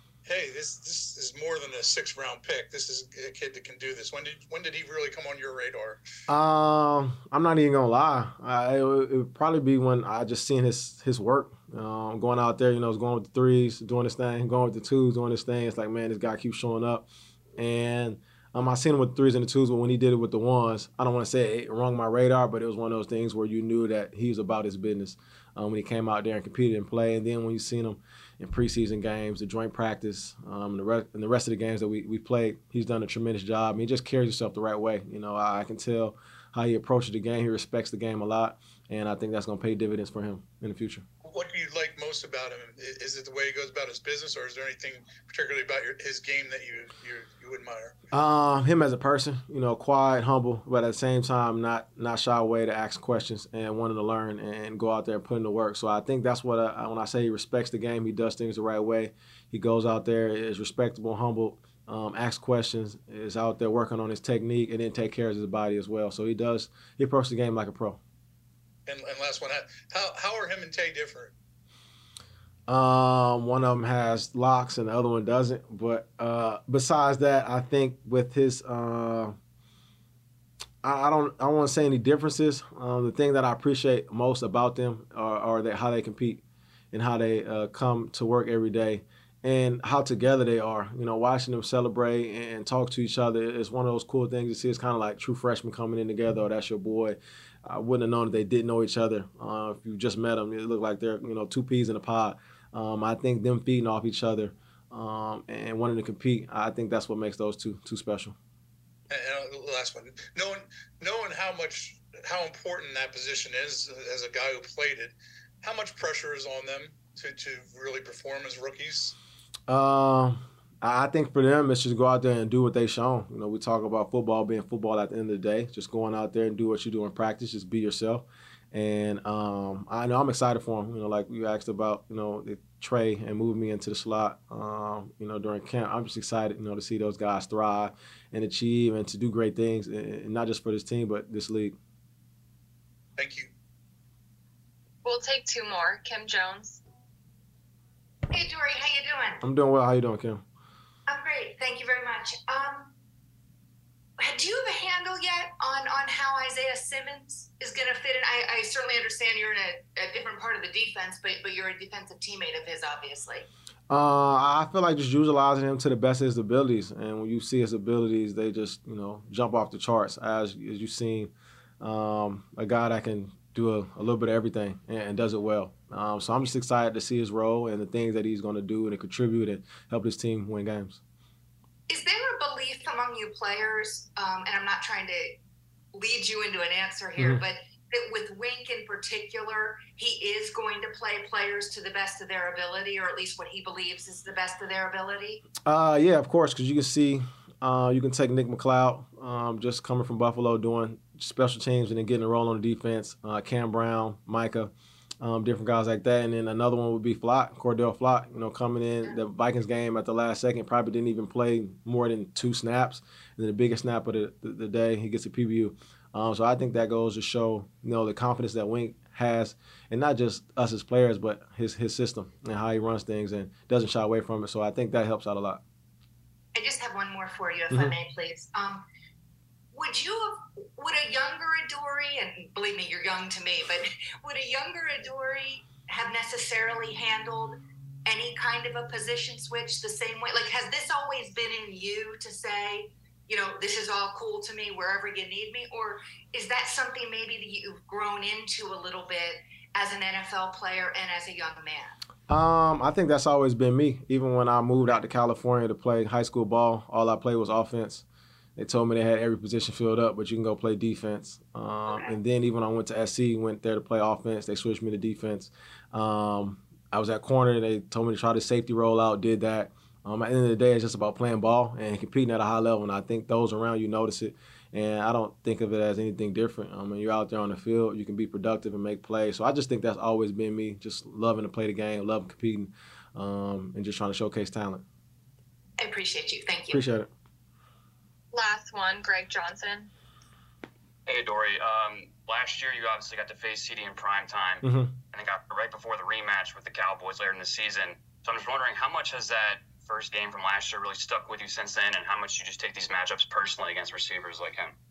"Hey, this this is more than a six round pick. This is a kid that can do this"? When did when did he really come on your radar? Um, I'm not even gonna lie. I, it, would, it would probably be when I just seen his his work, um, going out there. You know, going with the threes, doing his thing, going with the twos, doing his thing. It's like, man, this guy keeps showing up, and um, I seen him with the threes and the twos, but when he did it with the ones, I don't want to say it rung my radar, but it was one of those things where you knew that he was about his business um, when he came out there and competed and played. And then when you seen him in preseason games, the joint practice, um, and the rest and the rest of the games that we we played, he's done a tremendous job. He just carries himself the right way. You know, I, I can tell how he approaches the game. He respects the game a lot, and I think that's going to pay dividends for him in the future. What do you like most about him? Is it the way he goes about his business, or is there anything particularly about your, his game that you you, you admire? Uh, him as a person, you know, quiet, humble, but at the same time, not not shy away to ask questions and wanting to learn and go out there and put in the work. So I think that's what I, when I say he respects the game, he does things the right way. He goes out there, is respectable, humble, um, asks questions, is out there working on his technique, and then take care of his body as well. So he does he approaches the game like a pro. And, and last one, how how are him and Tay different? Um, one of them has locks and the other one doesn't. But uh, besides that, I think with his, uh, I, I don't, I to say any differences. Um, the thing that I appreciate most about them are, are that how they compete and how they uh, come to work every day and how together they are. You know, watching them celebrate and talk to each other is one of those cool things to see. It's kind of like true freshmen coming in together. Or that's your boy. I wouldn't have known that they didn't know each other. Uh, if you just met them, it looked like they're you know two peas in a pod. Um, I think them feeding off each other um, and wanting to compete, I think that's what makes those two two special. And, and last one, knowing knowing how much how important that position is as a guy who played it, how much pressure is on them to, to really perform as rookies? Uh, I think for them, it's just go out there and do what they shown. You know, we talk about football being football at the end of the day. Just going out there and do what you do in practice. Just be yourself. And um, I know I'm excited for him. You know, like you asked about, you know, the Tre and moving me into the slot. Um, you know, during camp, I'm just excited, you know, to see those guys thrive and achieve and to do great things, and not just for this team, but this league. Thank you. We'll take two more. Kim Jones. Hey Dory, how you doing? I'm doing well. How you doing, Kim? Great. Thank you very much. Um, do you have a handle yet on on how Isaiah Simmons is going to fit in? I, I certainly understand you're in a, a different part of the defense, but but you're a defensive teammate of his, obviously. Uh, I feel like just utilizing him to the best of his abilities, and when you see his abilities, they just you know jump off the charts. As as you've seen, um, a guy that can do a, a little bit of everything and, and does it well. Um, so I'm just excited to see his role and the things that he's going to do and to contribute and help his team win games. Is there a belief among you players, um, and I'm not trying to lead you into an answer here, Mhm. but that with Wink in particular, he is going to play players to the best of their ability, or at least what he believes is the best of their ability? Uh, yeah, of course, because you can see, uh, you can take Nick McCloud, um, just coming from Buffalo, doing special teams and then getting a role on the defense. Uh, Cam Brown, Micah, um, different guys like that, and then another one would be Flott, Cor'Dale Flott. You know, coming in the Vikings game at the last second, probably didn't even play more than two snaps, and then the biggest snap of the, the, the day, he gets a PBU. Um, so I think that goes to show, you know, the confidence that Wink has, and not just us as players, but his his system and how he runs things and doesn't shy away from it. So I think that helps out a lot. I just have one more for you, if Mm-hmm. I may, please. Um, would you have, would a younger Adoree, and believe me, you're young to me, but would a younger Adoree have necessarily handled any kind of a position switch the same way? Like, has this always been in you to say, you know, this is all cool to me wherever you need me? Or is that something maybe that you've grown into a little bit as an NFL player and as a young man? Um, I think that's always been me. Even when I moved out to California to play high school ball, all I played was offense. They told me they had every position filled up, but you can go play defense. Um, and then even when I went to SC, went there to play offense. They switched me to defense. Um, I was at corner. And they told me to try the safety rollout. Did that. Um, at the end of the day, it's just about playing ball and competing at a high level. And I think those around you notice it. And I don't think of it as anything different. I mean, you're out there on the field, you can be productive and make plays. So I just think that's always been me, just loving to play the game, loving competing, um, and just trying to showcase talent. I appreciate you. Thank you. Appreciate it. Last one, Greg Johnson. Hey, Dory. Um, last year, you obviously got to face CeeDee in prime time, Mm-hmm. and then got right before the rematch with the Cowboys later in the season. So I'm just wondering, how much has that first game from last year really stuck with you since then, and how much you just take these matchups personally against receivers like him?